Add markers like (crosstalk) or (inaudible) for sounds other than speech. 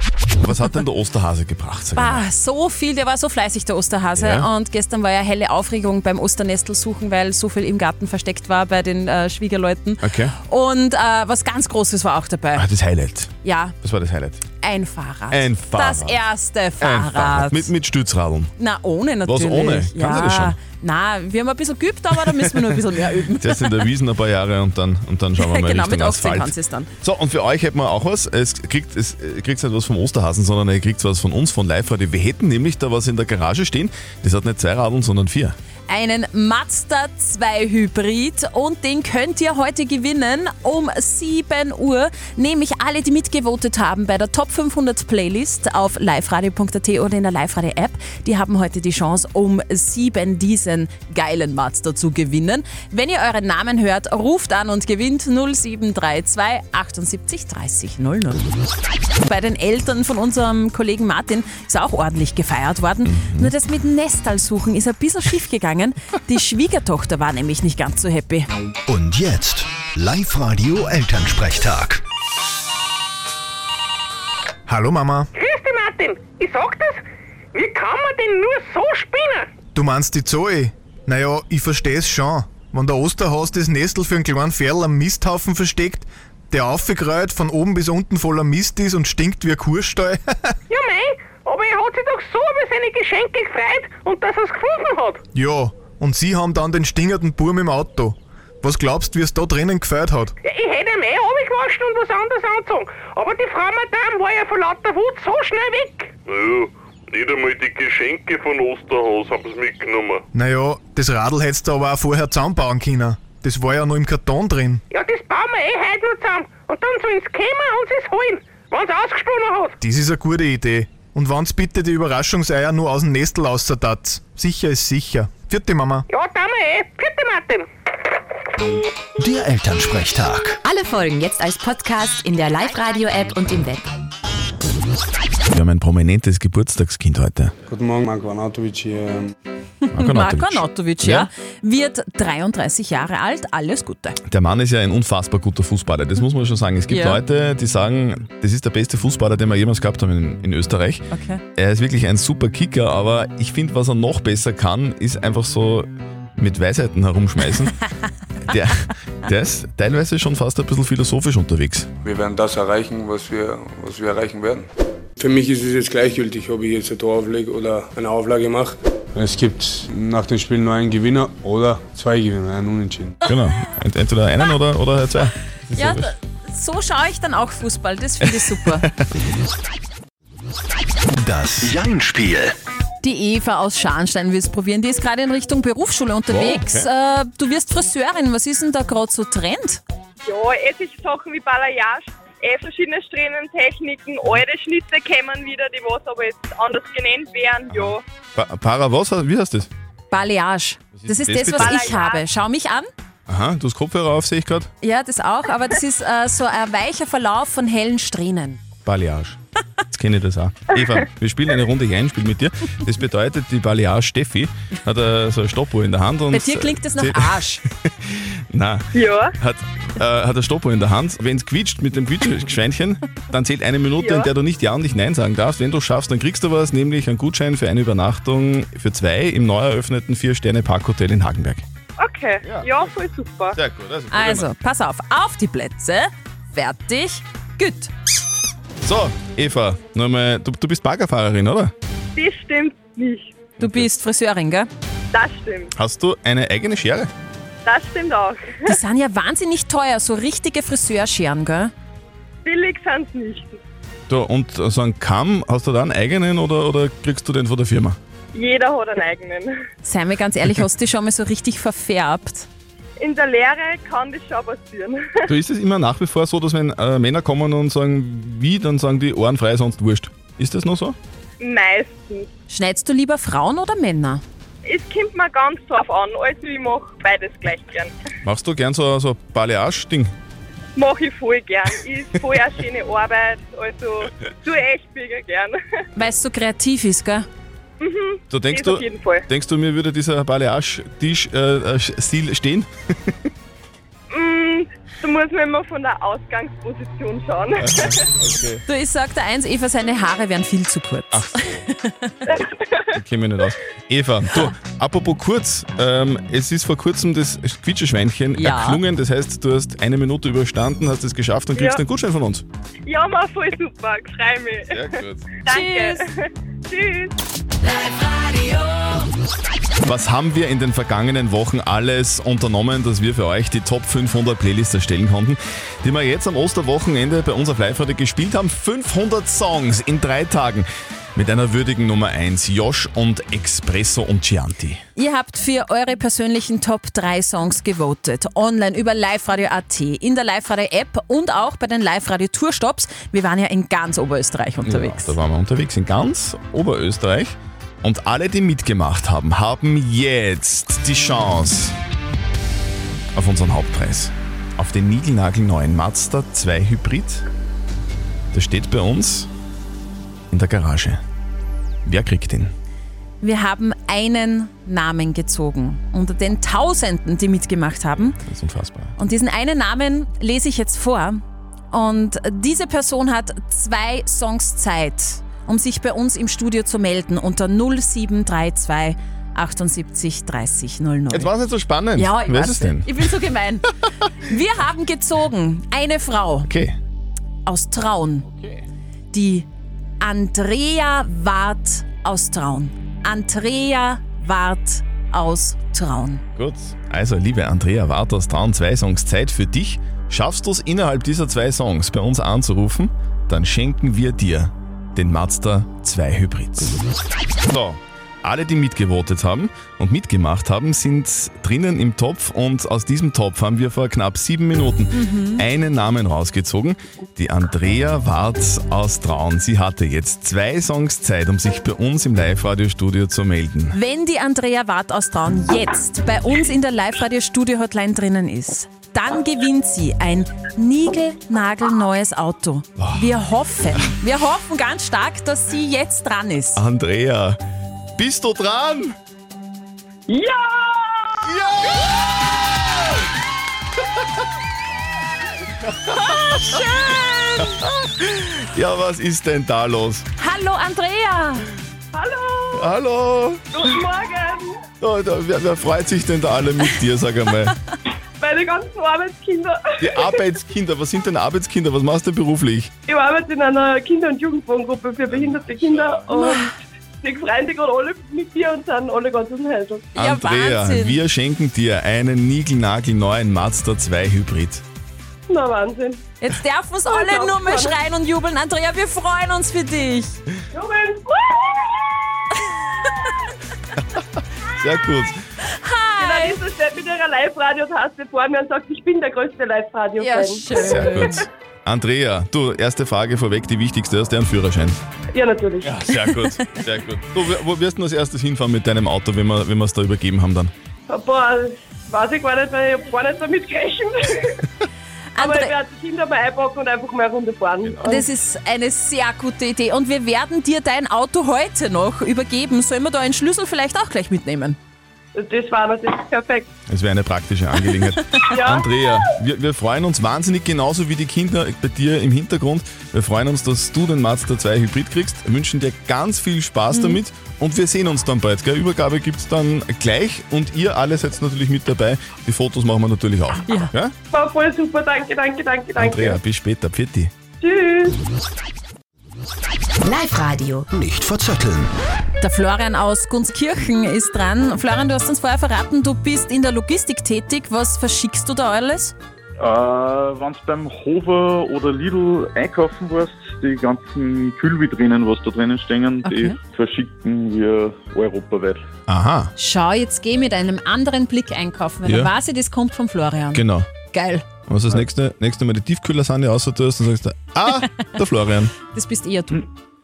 Was hat denn der Osterhase gebracht? Sag mal? Bah, Ah, so viel, der war so fleißig, der Osterhase. Ja. Und gestern war ja helle Aufregung beim Osternestel suchen, weil so viel im Garten versteckt war bei den äh, Schwiegerleuten. Okay. Und äh, was ganz Großes war auch dabei. Ah, das Highlight. Ja, Das war das Highlight. ein Fahrrad. Ein Fahrrad. Das erste Ein Fahrrad. Mit, mit Stützradeln. Na, ohne natürlich. ohne? Kann ja. sie das schon? Na, wir haben ein bisschen geübt, aber da müssen wir nur ein bisschen mehr (laughs) üben. Jetzt in der Wiesen ein paar Jahre und dann, und dann (laughs) schauen wir mal genau, Richtung mit 18 Asphalt. kannst du es dann. So, und für euch hätten wir auch was. Es kriegt, es äh, kriegt nicht was vom Osterhasen, sondern ihr kriegt was von uns, von Live Radio. Wir hätten nämlich da was in der Garage stehen. Das hat nicht zwei Radeln, sondern vier. einen Mazda 2 Hybrid und den könnt ihr heute gewinnen um 7 Uhr. Nämlich alle, die mitgevotet haben bei der Top 500 Playlist auf liveradio.at oder in der Live-Radio App, die haben heute die Chance, um 7 diesen geilen Mazda zu gewinnen. Wenn ihr euren Namen hört, ruft an und gewinnt 0732 78 30 00. Bei den Eltern von unserem Kollegen Martin ist auch ordentlich gefeiert worden. Nur das mit Nestal suchen ist ein bisschen schief gegangen. Die Schwiegertochter war nämlich nicht ganz so happy. Und jetzt Live-Radio-Elternsprechtag. Hallo Mama, Grüß dich, Martin. Ich sag das, wie kann man denn nur so spinnen? du meinst die Zoe? Naja, ich versteh's schon. Wenn der Osterhas das Nestel für einen kleinen Ferl am Misthaufen versteckt, der aufgeräut von oben bis unten voller Mist ist und stinkt wie ein Kuhstall. Ja, mei, aber er hat sich doch so über seine Geschenke gefreut und dass er es gefunden hat. ja, und sie haben dann den stingernden Burm im Auto. Was glaubst, wie es da drinnen gefeiert hat? Ja, ich hätte ihm eh runtergewaschen und was anderes angezogen. Aber die Frau Madame war ja vor lauter Wut so schnell weg. Naja, nicht einmal die Geschenke von Osterhaus haben sie mitgenommen. Naja, das Radl hättest du aber auch vorher zusammenbauen können. Das war ja noch im Karton drin. Ja, das bauen wir eh heute noch zusammen. Und dann sollen sie kommen und sie es holen, wenn sie ausgesponnen hat. Das ist eine gute Idee. Und wenn's bitte die Überraschungseier nur aus dem Nestel aussertatz. Sicher ist sicher. Vierte Mama. Ja, da wir eh. Vierte Martin. Der Elternsprechtag. Alle Folgen jetzt als Podcast in der Live-Radio-App und im Web. Wir haben ein prominentes Geburtstagskind heute. Guten Morgen, Marko Arnautovic hier. Marko Nautovic, ja, Ja. wird 33 Jahre alt. Alles Gute. Der Mann ist ja ein unfassbar guter Fußballer, das muss man schon sagen. Es gibt Ja. Leute, die sagen, das ist der beste Fußballer, den wir jemals gehabt haben in, in Österreich. Okay. Er ist wirklich ein super Kicker, aber ich finde, was er noch besser kann, ist einfach so mit Weisheiten (laughs) herumschmeißen. der, der ist teilweise schon fast ein bisschen philosophisch unterwegs. Wir werden das erreichen, was wir, was wir erreichen werden. Für mich ist es jetzt gleichgültig, ob ich jetzt ein Tor auflege oder eine Auflage mache. Es gibt nach dem Spiel nur einen Gewinner oder zwei Gewinner, einen Unentschieden. Genau. Ent- Entweder einen oder, oder zwei. Ja, d- so schaue ich dann auch Fußball. Das finde ich super. Das Jein-Spiel. Die Eva aus Scharnstein will es probieren. Die ist gerade in Richtung Berufsschule unterwegs. Äh, du wirst Friseurin. Was ist denn da gerade so Trend? Ja, etliche Sachen wie Balayage, eh verschiedene Strähnentechniken, alte Schnitte kämen wieder, die was aber jetzt anders genannt wären, ja. Pa Para, was? Wie heißt das? Balayage. Das das ist das, bitte? was ich Balayage. habe. Schau mich an. Aha, du hast Kopfhörer auf, sehe ich gerade. Ja, das auch, aber das ist äh, so ein weicher Verlauf von hellen Strähnen. Balayage. Jetzt kenne ich das (laughs) auch. Eva, wir spielen eine Runde Jein-Spiel mit dir. Das bedeutet, die Balayage Steffi hat äh, so eine Stoppuhr in der Hand. Und Bei dir klingt das nach sie- (laughs) Arsch. (laughs) Nein. Ja, Hat, äh, hat eine Stoppuhr in der Hand. Wenn es quietscht mit dem Quietschschweinchen, dann zählt eine Minute, Ja. in der du nicht Ja und nicht Nein sagen darfst. Wenn du schaffst, dann kriegst du was, nämlich einen Gutschein für eine Übernachtung für zwei im neu eröffneten Vier-Sterne-Parkhotel in Hagenberg. okay. Ja, voll super. Sehr gut. Also, Also, pass auf, auf die Plätze. Fertig, gut. So, Eva, nochmal, du, du bist Baggerfahrerin, oder? Das stimmt nicht. Du bist Friseurin, gell? Das stimmt. Hast du eine eigene Schere? Das stimmt auch. Die sind ja wahnsinnig teuer, so richtige Friseurscheren, gell? Billig sind's nicht. Du, und so einen Kamm, hast du da einen eigenen oder, oder kriegst du den von der Firma? Jeder hat einen eigenen. Sei mir ganz (laughs) ehrlich, hast du die schon mal so richtig verfärbt? In der Lehre kann das schon passieren. (laughs) Du ist es immer nach wie vor so, dass wenn äh, Männer kommen und sagen, wie, dann sagen die Ohren frei, sonst wurscht. Ist das noch so? Meistens. Schneidest du lieber Frauen oder Männer? Es kommt mir ganz drauf an. Also ich mache beides gleich gern. Machst du gern so, so ein Balayage-Ding? Mache ich voll gern. Ist voll eine schöne Arbeit. Also tue echt mega gern. Weil es so kreativ ist, gell? Du denkst Das du, auf jeden Fall. denkst du, mir würde äh, dieser Balayage-Tisch-Stil stehen? da muss man immer von der Ausgangsposition schauen. Okay. Du, ich sag dir eins, Eva, seine Haare wären viel zu kurz. Ach so. (laughs) Ich kenne mich nicht aus. Eva, du, apropos kurz, ähm, es ist vor kurzem das Quietscheschweinchen Ja. erklungen, das heißt, du hast eine Minute überstanden, hast es geschafft und kriegst Ja. einen Gutschein von uns. ja, mal voll super, freue mich. Sehr gut. Danke. (laughs) Tschüss. Was haben wir in den vergangenen Wochen alles unternommen, dass wir für euch die Top 500 Playlist erstellen konnten, die wir jetzt am Osterwochenende bei uns auf Live-Radio gespielt haben? 500 Songs in drei Tagen mit einer würdigen Nummer 1, Josh und Espresso und Chianti. Ihr habt für eure persönlichen Top 3 Songs gewotet. Online über liveradio.at, in der Live-Radio-App und auch bei den Live-Radio-Tourstops. Wir waren ja in ganz Oberösterreich unterwegs. Ja, da waren wir unterwegs in ganz Oberösterreich. Und alle, die mitgemacht haben, haben jetzt die Chance auf unseren Hauptpreis. Auf den niegelnagelneuen Mazda 2 Hybrid. Der steht bei uns in der Garage. Wer kriegt ihn? Wir haben einen Namen gezogen unter den Tausenden, die mitgemacht haben. Das ist unfassbar. Und diesen einen Namen lese ich jetzt vor. Und diese Person hat zwei Songs Zeit, um sich bei uns im Studio zu melden unter 0732 78 30 00. Jetzt war es nicht so spannend. Ja, ich Wer weiß ist es denn? Ich bin so gemein. Wir haben gezogen eine Frau Okay. aus Traun. Die Andrea Wart aus Traun. Andrea Wart aus Traun. Gut. Also, liebe Andrea Warters, Traum zwei Songs Zeit für dich. Schaffst du es innerhalb dieser zwei Songs bei uns anzurufen, dann schenken wir dir den Mazda 2 Hybrid. So, alle, die mitgevotet haben und mitgemacht haben, sind drinnen im Topf und aus diesem Topf haben wir vor knapp sieben Minuten einen Namen rausgezogen. Die Andrea Warz aus Traun. Sie hatte jetzt zwei Songs Zeit, um sich bei uns im Live-Radio-Studio zu melden. Wenn die Andrea Wart aus Traun jetzt bei uns in der Live-Radio-Studio-Hotline drinnen ist, dann gewinnt sie ein niegelnagelneues Auto. Wir hoffen, wir hoffen ganz stark, dass sie jetzt dran ist. Andrea, bist du dran? Ja! (laughs) Ja! Ja, was ist denn da los? Hallo Andrea! Hallo, Hallo! guten Morgen. Oh, da, wer, wer freut sich denn da alle mit dir, sag einmal? Meine ganzen Arbeitskinder. (laughs) Die Arbeitskinder, was sind denn Arbeitskinder? Was machst du beruflich? Ich arbeite in einer Kinder- und Jugendwohngruppe für behinderte Kinder und die freuen sich gerade alle mit dir und sind alle ganz unheilsam. Ja, Andrea, Wahnsinn. wir schenken dir einen niegelnagelneuen Mazda 2 Hybrid. Na, Wahnsinn. Jetzt dürfen uns alle nur mehr schreien und jubeln. Andrea, wir freuen uns für dich. Jungen! Sehr gut. Dann ist es der mit ihrer Live-Radio-Taste vor mir und sagt, ich bin der größte Live-Radio-Fan. Ja, Sehr schön. gut. Andrea, du, erste Frage vorweg, die wichtigste, hast du einen Führerschein? Ja, natürlich. Sehr gut, sehr gut. Du, wo- wo wirst du denn als erstes hinfahren mit deinem Auto, wenn wir wenn wir es da übergeben haben dann? Boah, weiß ich gar nicht, weil ich hab gar nicht (laughs) damit gerechnet. Aber ich Andre werde das Kinder mal einpacken und einfach mal eine Runde fahren. Und das ist eine sehr gute Idee. Und wir werden dir dein Auto heute noch übergeben. Sollen wir da einen Schlüssel vielleicht auch gleich mitnehmen? das war natürlich perfekt. Es wäre eine praktische Angelegenheit. Ja. Andrea, wir, wir freuen uns wahnsinnig, genauso wie die Kinder bei dir im Hintergrund. Wir freuen uns, dass du den Mazda 2 Hybrid kriegst, wünschen dir ganz viel Spaß damit und wir sehen uns dann bald. Gell? Übergabe gibt es dann gleich und ihr alle seid natürlich mit dabei. Die Fotos machen wir natürlich auch. Ja. Gell? War voll super, danke, danke, danke, danke. Andrea, bis später. Pfiat Tschüss. Live-Radio. Nicht verzetteln. Der Florian aus Gunskirchen ist dran. Florian, du hast uns vorher verraten, du bist in der Logistik tätig. Was verschickst du da alles? Äh, Wenn beim Hofer oder Lidl einkaufen warst, die ganzen Kühlvitrinen, was da drinnen stehen, Okay. die verschicken wir europaweit. Aha, Schau, jetzt geh mit einem anderen Blick einkaufen, weil Ja. da weiß ich, das kommt von Florian. genau. Geil, Und was das nächste, nächste Mal die Tiefkühlersahne außertust und sagst du, ah, der Florian. das bist eher Hm. du.